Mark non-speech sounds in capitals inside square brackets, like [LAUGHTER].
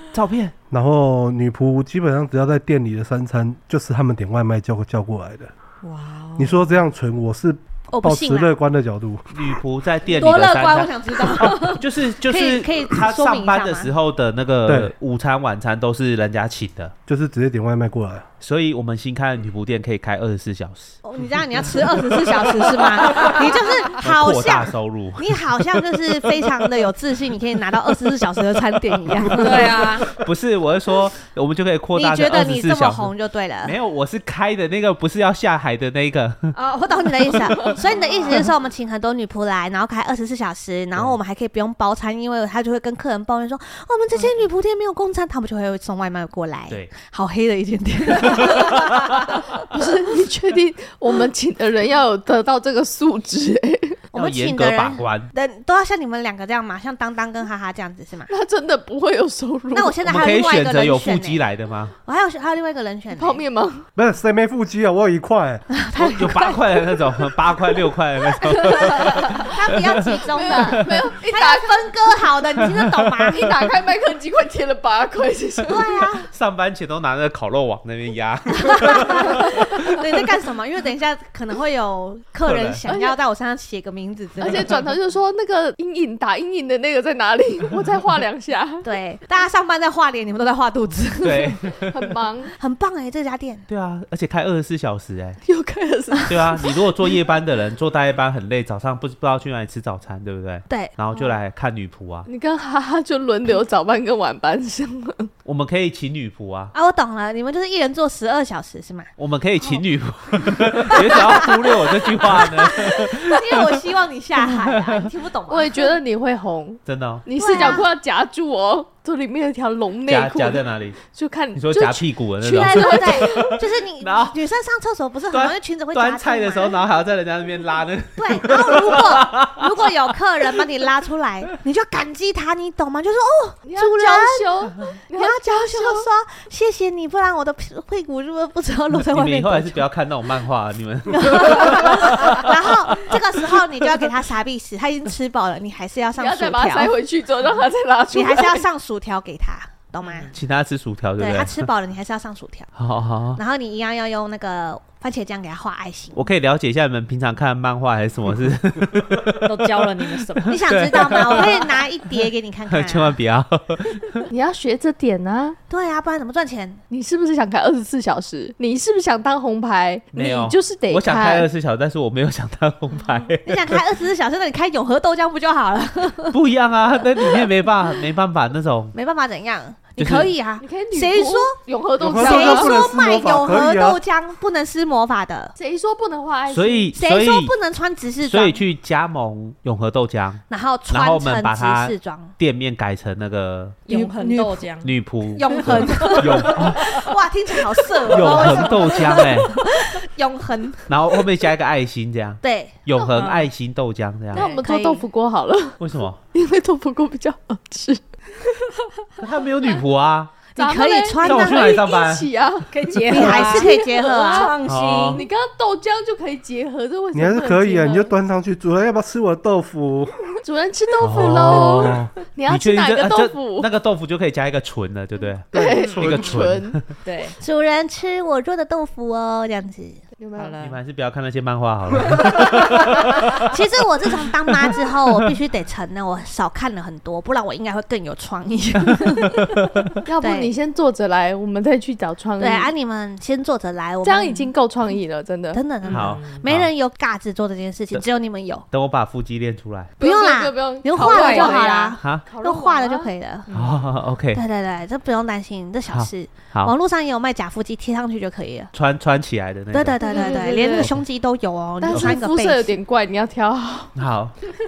照片？然后女仆基本上只要在店里的三餐，就是他们点外卖叫叫过来的。哇哦，你说这样纯，我是我不保持信啊！乐观的角度，女仆在店里多的乐三观，我餐，想知道。就是就可以是可以他说明上一班下的吗时候的那个对午餐晚餐都是人家请的，就是直接点外卖过来。所以我们新开的女仆店可以开二十四小时，哦你知道你要吃二十四小时是吗？你就是好扩像大收入。你好像就是非常的有自信，你可以拿到二十四小时的餐点一样。 [LAUGHS] 对啊，不是，我是说我们就可以扩你大觉成得二你十这四么小时。红就对了没。有，我是开的那个，不是要下海的那个。哦，我懂你的 [LAUGHS] 意思了。所以你的意思是说，我们请很多女仆来，然后开二十四小时，然后我们还可以不用包餐，因为他就会跟客人抱怨说，哦我们这些女仆店没有供餐，他们就会送外卖过来。，对，好黑的一间店。不是？ [LAUGHS] 你确定我们请的人要有得到这个素质、 [LAUGHS] 欸？我要们严请格的把人关。人都要像你们两个这样嘛，像当当跟哈哈这样子是 [LAUGHS] 吗？那真的不会有收入。那我现我在们还可有以另外一选个择有人腹选欸肌呢、来 [LAUGHS] 的吗？我还有还有另外一个人选、呢泡面吗？不是谁没腹肌啊？我有一 [LAUGHS] 块，哦有八块的那种， [LAUGHS] 八块六块的那 [LAUGHS] 种。他比较集中的，没有，一他打要分割好的，你听得 [LAUGHS] 懂吗？一打开麦克鸡块贴了八块，是什么？对啊，上班前都拿那个烤肉网那边 [LAUGHS] 压，你在干什么？因为等一下可能会有客人想要在我身上写个名字之而类的。且转头就说那个阴影打阴影的那个在哪 [LAUGHS] 里？我再画两下，对，大家上班在画脸，你们都在画肚子，对 [LAUGHS] 很欸忙，很棒哎、这家店。对啊，而且开二十四小时哎、又开了什么？对啊，你如果做夜班的人，做大夜班很累，早上不不知道去哪里吃早餐，对不对？对，然后就来看女仆啊，你跟哈哈就轮流早班跟晚班是吗？我们可以请女仆啊，啊，我懂了，你们就是一人做十二小时是吗？我们可以请女仆， [LAUGHS] 你为什么要忽略我这句话呢？因为我希望你下海啊，你听不懂吗？我也觉 [LAUGHS] 得你会红，真的、哦，你四角裤要夹住哦，这里面有条龙内夹裤，夹在哪里？就看你说就夹屁股的对那对种。 [LAUGHS] 对，就是你然后女生上厕所不是很容易裙子会夹端住菜的时候，吗然后还要在人家那边拉那个，对，然后如 [LAUGHS] 果如果有客人把你拉出来，你就感激他，你懂吗？就说哦，你要主人娇羞，你你要要娇羞地说谢谢你，不然我的屁股如果不知道露 [LAUGHS] 在 [LAUGHS] 你外们以面后多还是久不。要看那种漫画、啊，你 [LAUGHS] 们然后这个时候你就要给他傻逼死，他已经吃饱了，你还是要 [LAUGHS] 你上要薯再把它塞条，回去之后，让它再拉 [LAUGHS] 出你来，还是要上薯条给他，懂吗？请他吃薯条，对不嗯对对他？吃饱了，你还是要上薯条，好好好，然后你一样要用那个番茄酱给他画爱 [LAUGHS] 心。我可以了解一下你们平常看漫画还是什 [LAUGHS] 么是？。都教了你们什么？你想知道吗？我可以拿一叠给你看看 [LAUGHS] [LAUGHS] 千万不要。你要学着点啊！对啊，不然怎么赚钱？你是不是想开二十四小时？你是不是想当红牌？没有你就是得我想开二十四小时，但是我没有想当红牌，你想开二十四小时，那你开永和豆浆不就好 [LAUGHS] 了？不一样啊。 [LAUGHS] 那里面没办法，没办法那种。没办法，怎样？你就是可以啊你，可以女仆谁说永和豆永和豆浆谁浆啊？不能说施卖魔法永和可以啊豆浆不能施魔法的？谁说不能画爱心？所以，所哎谁以说，不能穿执事装所以？去加盟永和豆浆然后然后穿我们成把它执事装，店面改成那个永恒豆浆，[LAUGHS] 女仆永恒，永哇，听起来好色哦，永恒豆浆 [LAUGHS] 哎、永恒，然后后面加一个爱心这样， [LAUGHS] 对，永恒爱心豆浆这 [LAUGHS] 那样。我们可做以豆腐锅好了， [LAUGHS] 为什么？因为豆腐锅比较好吃。可他没有女仆啊，你可以穿那我去啊，哪里上班一起啊！可以结你还是可以结合啊。 [LAUGHS] 创哦新。你刚刚豆浆就可以结合，这为什你么还是可以啊，不能你结就合端上去。主哎人要不要吃我的豆腐？主人吃豆腐喽。，你要哦你确吃定哪这个啊豆这腐？那个豆腐就可以加一个纯的，对不对？ [LAUGHS] 对，一个纯，纯对，主人吃我做的豆腐哦，这样子，有没好有？你了们，还是不要看那些漫画好了。其实我自从当妈之后，我必须得承认，我少看了很多，不然我应该会更有创 [LAUGHS] 意。要不对你先坐着来，我们再去找创意。对，啊，你们先坐着来，我们这样已经够创意了，真的。等等等等，好，嗯没人有尬子做这件事情，对只有你们有，等我把腹肌练出来。不用啦不用，你用烤画肉了就而已哦好啊，啦，哈，用画了就以。可以了。哦，OK，对对对，这不用担心，这小好事。好网，络上也有卖假腹肌，贴上去就可以了。穿穿起来的那对种。对对对对对对，对连那个对胸肌都有哦，但你穿是个肤背色有心，点怪，你要挑好，好，